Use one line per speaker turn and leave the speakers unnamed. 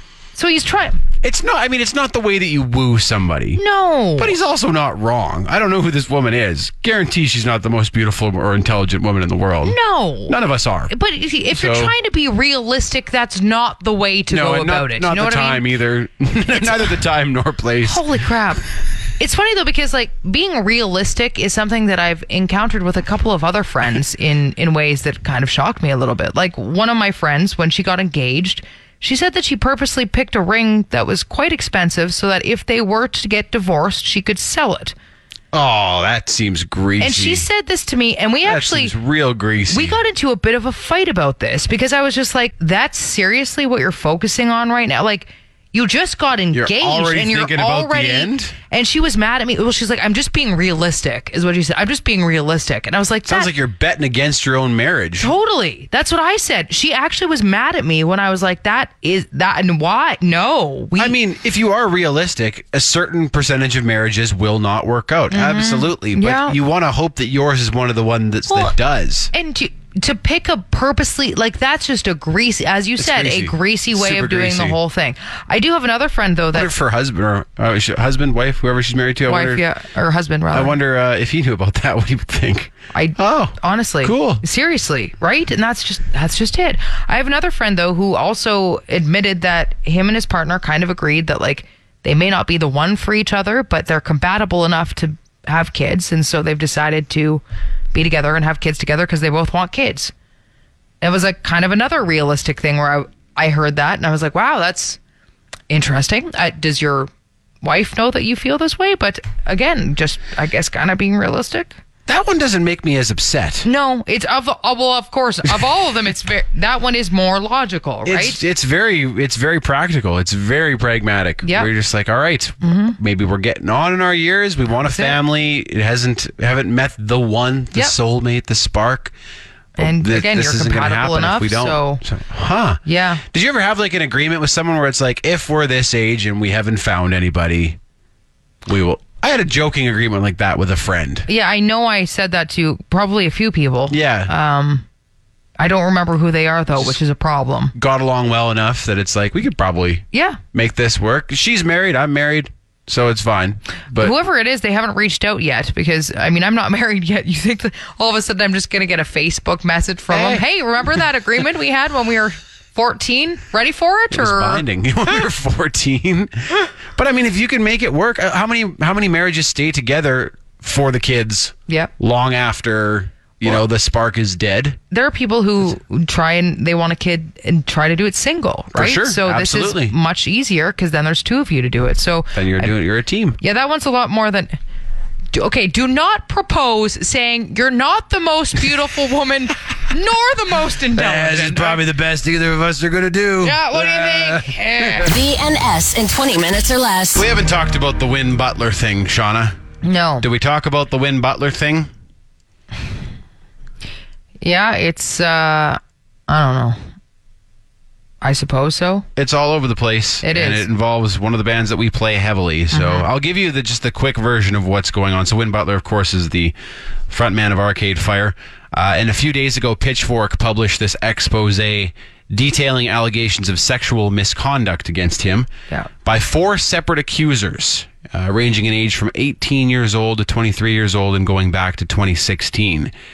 So he's trying.
it's not. I mean, it's not the way that you woo somebody.
No.
But he's also not wrong. I don't know who this woman is. Guarantee she's not the most beautiful or intelligent woman in the world.
No.
None of us are.
But if you- if you're
So-
trying to be realistic, that's not the way to
no,
go
and not,
about it.
Not
you know
the
what
time
I mean?
either. Neither the time nor place.
Holy crap. It's funny though because like being realistic is something that I've encountered with a couple of other friends in in ways that kind of shocked me a little bit. Like one of my friends when she got engaged, she said that she purposely picked a ring that was quite expensive so that if they were to get divorced, she could sell it.
Oh, that seems greasy.
And she said this to me and we
that
actually
seems real greasy.
We got into a bit of a fight about this because I was just like, that's seriously what you're focusing on right now? Like, you just got engaged
already
and you're
thinking about the
already.
end?
And she was mad at me. Well, she's like, I'm just being realistic, is what she said. I'm just being realistic. And I was like,
Sounds
that-
like you're betting against your own marriage.
Totally. That's what I said. She actually was mad at me when I was like, that is that and why? No. We,
I mean, if you are realistic, a certain percentage of marriages will not work out. Absolutely. But
Mm-hmm. Yeah.
you want to hope that yours is one of the one that's,
Well,
that does.
and to to pick a purposely like that's just a greasy as you said
greasy.
a greasy way
Super
of doing the
greasy.
whole thing i do have another friend though
I wonder
that
if her husband or uh, sh- husband, wife, whoever she's married to, I
wife
wonder,
yeah or husband rather
I wonder uh, if he knew about that, what he would think.
I
Oh,
honestly,
cool.
seriously, right? And that's just that's just it. I have another friend though who also admitted that him and his partner kind of agreed that like they may not be the one for each other, but they're compatible enough to have kids, and so they've decided to be together and have kids together because they both want kids. It was like kind of another realistic thing where I I heard that and I was like, wow, that's interesting. Uh, does your wife know that you feel this way? But again, just I guess kind of being realistic.
That one doesn't make me as upset.
No, it's of uh, well, of course, of all of them, it's very, that one is more logical, right?
It's, it's very it's very practical. It's very pragmatic.
Yeah. Mm-hmm.
We're just like, all right, maybe we're getting on in our years. We want a
it.
family. It hasn't haven't met the one, the
Yep.
soulmate, the spark.
And again, you're
isn't gonna happen
compatible
if
enough,
we don't.
so-
huh?
Yeah.
Did you ever have like an agreement with someone where it's like, if we're this age and we haven't found anybody, we will. I had a joking agreement like that with a friend.
yeah, I know I said that to probably a few people. Um,
Yeah,
I don't remember who they are though, which is a problem.
got along well enough that it's like we could probably
Yeah,
make this work. She's married. I'm married. so it's fine. But
Whoever it is, they haven't reached out yet because I mean I'm not married yet. You think that all of a sudden I'm just gonna get a Facebook message from them? Hey, remember that agreement we had when we were 14? Ready for it?
It's
or
binding when we were 14. But I mean, if you can make it work, uh, how many how many marriages stay together for the kids?
Yep.
Long after you know the spark is dead.
there are people who try and they want a kid and try to do it single, right?
sure.
So
Absolutely.
this is much easier because then there's two of you to do it. So
Then you're
I-
doing you're a team.
yeah, that one's a lot more than. Do- Okay, do not propose saying you're not the most beautiful woman nor the most intelligent.
the best either of us are gonna do. Uh,
yeah, what do you think? Eh.
BNS in 20 minutes or less.
We haven't talked about the Win Butler thing, Shauna.
No.
Did we talk about the Win Butler thing?
Yeah, it's uh I don't know. I suppose so.
It's all over the place.
It
and
is. Uh-huh.
it involves one of the bands that we play heavily. So I'll give you the just the quick version of what's going on. So Win Butler, of course, is the frontman of Arcade Fire. Uh, and a few days ago, Pitchfork published this expose detailing allegations of sexual misconduct against him
Yeah.
by four separate accusers, uh, ranging in age from 18 years old to 23 years old and going back to 2016.